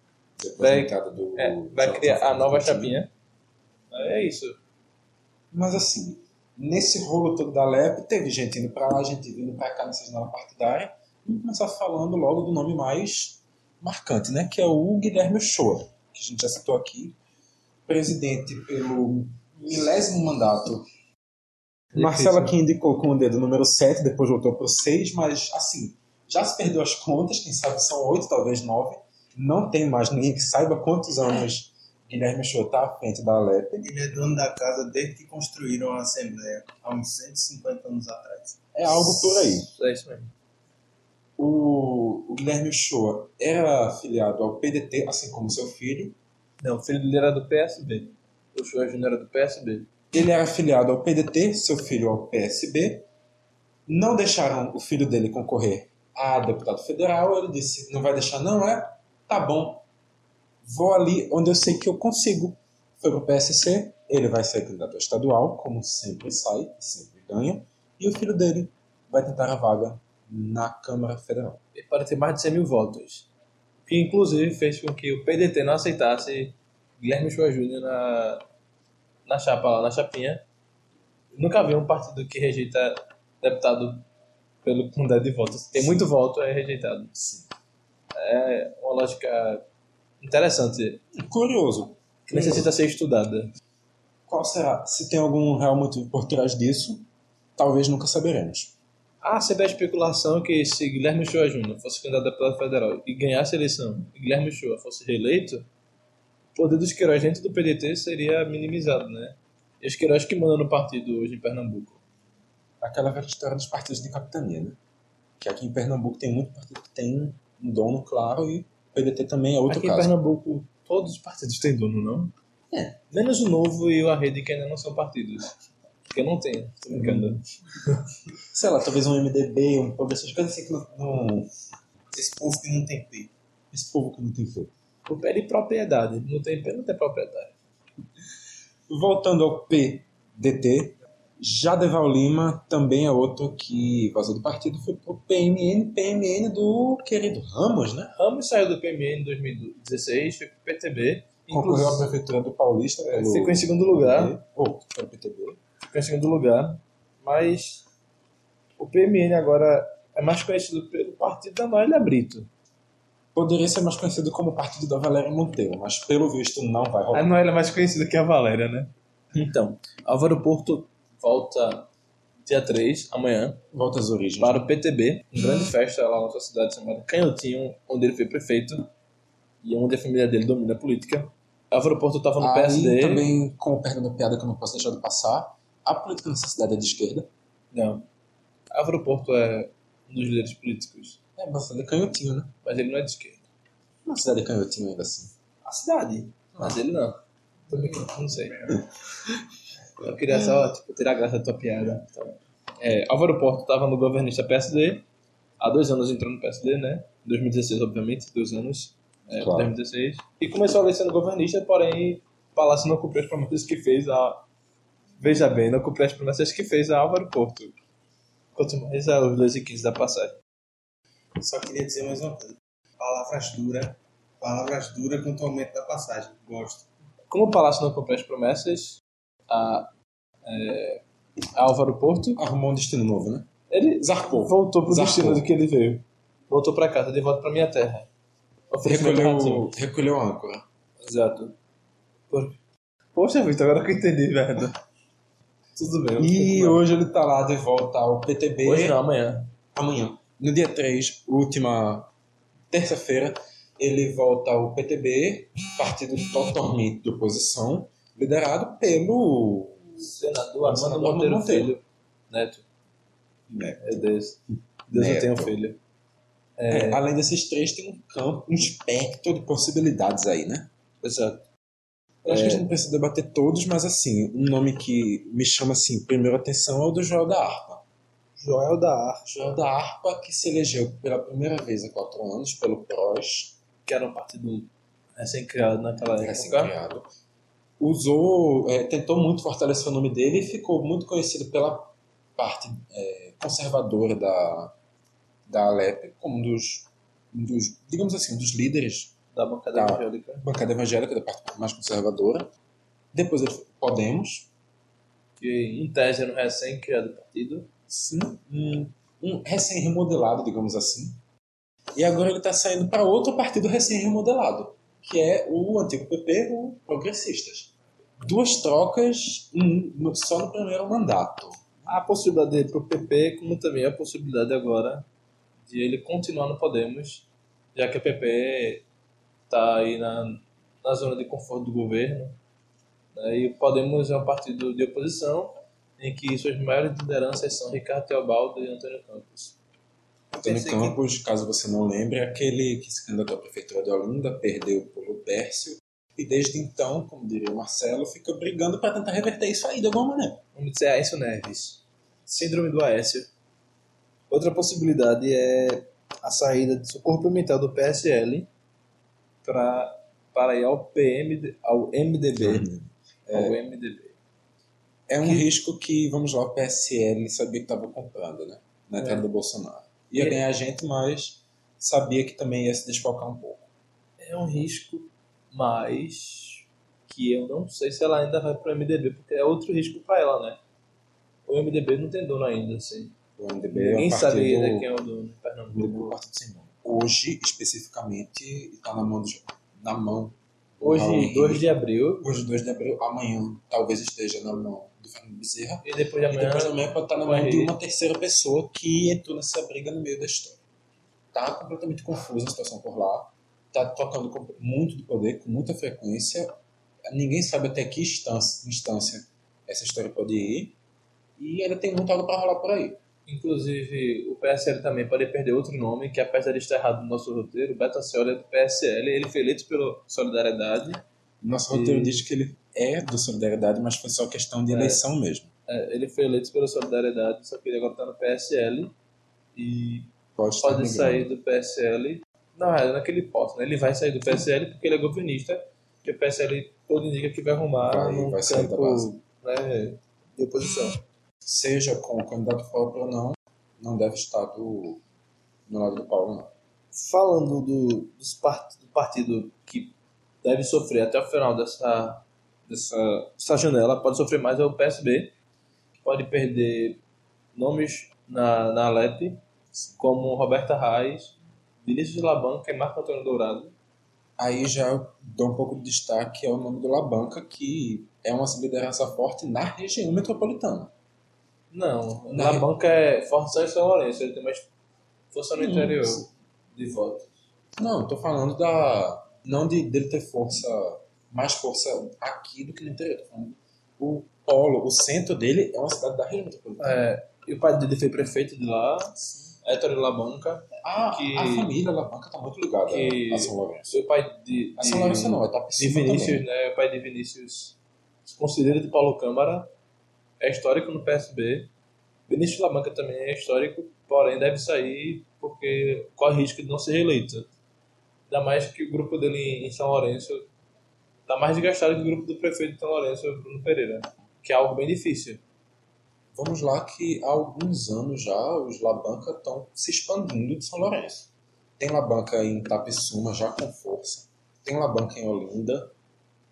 Depois da Vai- entrada do- É, vai da- criar a da- nova do time. chapinha. É isso. Mas assim, nesse rolo todo da LEP, teve gente indo pra lá, gente vindo pra cá nessa janela partidária. Vamos começar falando logo do nome mais marcante, né? Que é o Guilherme Ochoa, que a gente já citou aqui, presidente pelo milésimo mandato. Marcelo né? aqui indicou com o dedo número 7, depois voltou pro 6, mas assim, já se perdeu as contas, quem sabe são 8, talvez 9. Não tem mais ninguém que saiba quantos anos Guilherme Ochoa está à frente da LEP. Ele é dono da casa desde que construíram a Assembleia, há uns 150 anos atrás. É algo por aí. É isso mesmo. O, o Guilherme Ochoa era filiado ao PDT, assim como seu filho. Não, o filho dele era do PSB. O Shoa Júnior era do PSB. Ele era filiado ao PDT, seu filho ao PSB. Não deixaram o filho dele concorrer a deputado federal. Ele disse: não vai deixar, não é? Tá bom. Vou ali onde eu sei que eu consigo. Foi pro PSC. Ele vai ser candidato a estadual, como sempre sai, sempre ganha. E o filho dele vai tentar a vaga na Câmara Federal. E para ter mais de 100 mil votos. Que inclusive fez com que o PDT não aceitasse Guilherme Shoa Júnior na, na chapa lá, na chapinha. Nunca vi um partido que rejeita deputado pelo quantidade de votos. Se Tem muito voto, é rejeitado. É uma lógica interessante, Curioso, que necessita ser estudada. Qual será? Se tem algum real motivo por trás disso, talvez nunca saberemos. Ah, sempre a especulação que se Guilherme Shoa Júnior fosse candidato a deputado federal e ganhasse a eleição e Guilherme Shoa fosse reeleito, o poder dos Queiroz dentro do PDT seria minimizado, né? E os Queiroz que mandam no partido hoje em Pernambuco. Aquela velha história dos partidos de capitania, né? Que aqui em Pernambuco tem muito partido que tem um dono claro e o PDT também é outro Aqui em caso. Pernambuco, todos os partidos têm dono, não? É. Menos o Novo e o A Rede, que ainda não são partidos. Porque não tem, tô brincando. Sei lá, talvez um MDB, um povo dessas coisas assim que não, não- Esse povo que não tem peito. Esse povo que não tem feito. O pé de propriedade, não tem pé, não tem propriedade. Voltando ao PDT, Jadeval Lima também é outro que vazou do partido, foi pro PMN, PMN do querido Ramos, né? Ramos saiu do PMN em 2016, foi pro PTB. Concorreu à inclusive- prefeitura do Paulista. é, pelo- Ficou em segundo lugar. Ou é pelo PTB. ficou em segundo lugar. Mas o PMN agora é mais conhecido pelo partido da Noelia Brito. Poderia ser mais conhecido como Partido da Valéria Monteiro, mas pelo visto não vai rolar. A Noelia é mais conhecida que a Valéria, né? Então, Álvaro Porto volta dia 3, amanhã, Volta às origens. para o PTB, uma grande festa lá na sua cidade chamada Canhotinho, onde ele foi prefeito e é onde a família dele domina a política. Álvaro Porto estava no Aí, PSD. também, como perna da piada que eu não posso deixar de passar, a política nessa cidade é de esquerda. Não. Álvaro Porto é um dos líderes políticos, É, mas é canhotinho, né? mas ele não é de esquerda. Uma cidade é canhotinho ainda assim. A cidade, mas ele não. Tô brincando, não sei. Eu queria só tipo, tirar a graça da tua piada. Então, é, Álvaro Porto estava no governista PSD, há dois anos entrou no PSD, né? 2016, obviamente, dois anos. É, Claro. 2016. E começou ali sendo governista, porém, Palácio não cumpriu as promessas que fez a. Veja bem, não cumpriu as promessas que fez a Álvaro Porto. Quanto mais aos 2 e 15 da passagem. Só queria dizer mais uma coisa. Palavras duras. Palavras duras quanto ao aumento da passagem. Gosto. Como o Palácio não cumpriu as promessas, a. é, a Álvaro Porto Arrumou um destino novo, né? Ele Zarpou. voltou pro Zarpou. destino do que ele veio. Voltou pra casa, de volta pra minha terra. Oferecimento ratinho. Recolheu, recolheu a âncora. Exato. Por- Poxa, Vitor, agora que eu entendi, velho. Tudo bem. eu E vou continuar. hoje ele tá lá de volta ao PTB. é. Hoje não, amanhã. Amanhã. No dia 3, última terça-feira, ele volta ao PTB, partido totalmente de oposição, liderado pelo. Senador Armando Senador Monteiro, Monteiro. Filho. Neto. Neto. É Deus. Deus eu Neto. tenho um filho. É, além desses três, tem um campo, um espectro de possibilidades aí, né? Exato. Eu acho que É. a gente não precisa debater todos, mas assim, um nome que me chama assim, primeiro a atenção é o do Joel da Harpa. Joel da Ar. Joel da Harpa, que se elegeu pela primeira vez há quatro anos pelo PROS, Que era um partido recém-criado naquela época. recém-criado, né, assim, usou, é, tentou muito fortalecer o nome dele e ficou muito conhecido pela parte é, conservadora da, da Alep, como um dos, um dos, digamos assim, um dos líderes Da bancada Tá. evangélica. bancada evangélica, da parte mais conservadora. Depois ele foi pro Podemos. Que em tese era um recém-criado partido. Sim. Um, um recém-remodelado, digamos assim. E agora ele está saindo para outro partido recém-remodelado, que é o antigo PP, o Progressistas. Duas trocas um, no- só no primeiro mandato. a possibilidade dele pro PP, como também a possibilidade agora de ele continuar no Podemos, já que o PP está aí na, na zona de conforto do governo. né, E o Podemos é um partido de oposição em que suas maiores lideranças são Ricardo Teobaldo e Antônio Campos. Antônio Pensei que- Campos, Então, caso você não lembre, é aquele que se candidatou à prefeitura de Olinda, perdeu pelo Pércio, e desde então, como diria o Marcelo, fica brigando para tentar reverter isso aí de alguma maneira. Vamos dizer ah, Aécio Neves. é, Síndrome do Aécio. Outra possibilidade é a saída de socorro pimentel do PSL pra, para ir ao PMD, ao MDB. Ao MDB. É um risco que, vamos lá, o PSL sabia que estava comprando, né? Na entrada do Bolsonaro. Ia É. ganhar gente, mas sabia que também ia se desfocar um pouco. É um risco, mas que eu não sei se ela ainda vai pro MDB, porque é outro risco para ela, né? O MDB não tem dono ainda, assim. O MDB é um Ninguém partido, sabe ainda quem é o dono em Pernambuco. um partido sem nome. Hoje, especificamente, está na mão do na mão. do Raul Hoje, Henrique. 2 de abril, Hoje, 2 de abril. Amanhã, talvez esteja na mão do Fernando Bezerra. e depois de E depois amanhã, também pode estar na vai mão de rir. uma terceira pessoa que entrou nessa briga no meio da história. Tá completamente confusa a situação por lá. Tá tocando com muito de poder, com muita frequência. Ninguém sabe até que instância, instância essa história pode ir. E ainda tem muito algo para rolar por aí. Inclusive, o PSL também pode perder outro nome, que apesar de estar errado no nosso roteiro, Beto Ciola é do PSL, ele foi eleito pelo Solidariedade. Nosso E- roteiro diz que ele é do Solidariedade, mas foi só questão de É. eleição mesmo. É, ele foi eleito pela Solidariedade, só que ele agora está no PSL. E Pode, estar pode migrando. sair do PSL. Na verdade, naquele posto, né? Ele vai sair do PSL porque ele é governista, que o PSL todo indica que vai arrumar Vai- no vai sair da base. campo né, de oposição. Seja com o candidato próprio ou não, não deve estar do, do lado do Paulo, não. falando do, dos part- do partido que deve sofrer até o final dessa, dessa, dessa janela, pode sofrer mais é o PSB, que pode perder nomes na, na Alep, como Roberta Reis, Vinícius Labanca e Marco Antônio Dourado. Aí já eu dou um pouco de destaque ao nome do Labanca, que é uma liderança forte na região metropolitana. Não, Na na banca é Força e São Lourenço, ele tem mais força no interior de voto. Não, tô falando da. Não de, dele ter força. Mais força aqui do que no interior. Tô falando O polo, o centro dele é uma cidade da região metropolitana. É, e o pai dele foi prefeito de lá, Héctor Labanca. A, que- a família Alavanca tá muito ligada que- a São Lourenço. Seu pai de. A São de- Lourenço não, é de Tapicima Vinícius, também. né? O pai de Vinícius, conselheiro de Paulo Câmara, é histórico no PSB. Vinícius Lamanca também é histórico, porém deve sair porque corre risco de não ser reeleito. Ainda mais que o grupo dele em São Lourenço está mais desgastado que o grupo do prefeito de São Lourenço, Bruno Pereira, que é algo bem difícil. Vamos lá que há alguns anos já os Labanca estão se expandindo de São Lourenço. Tem Labanca em Tapicuma já com força. Tem Labanca em Olinda.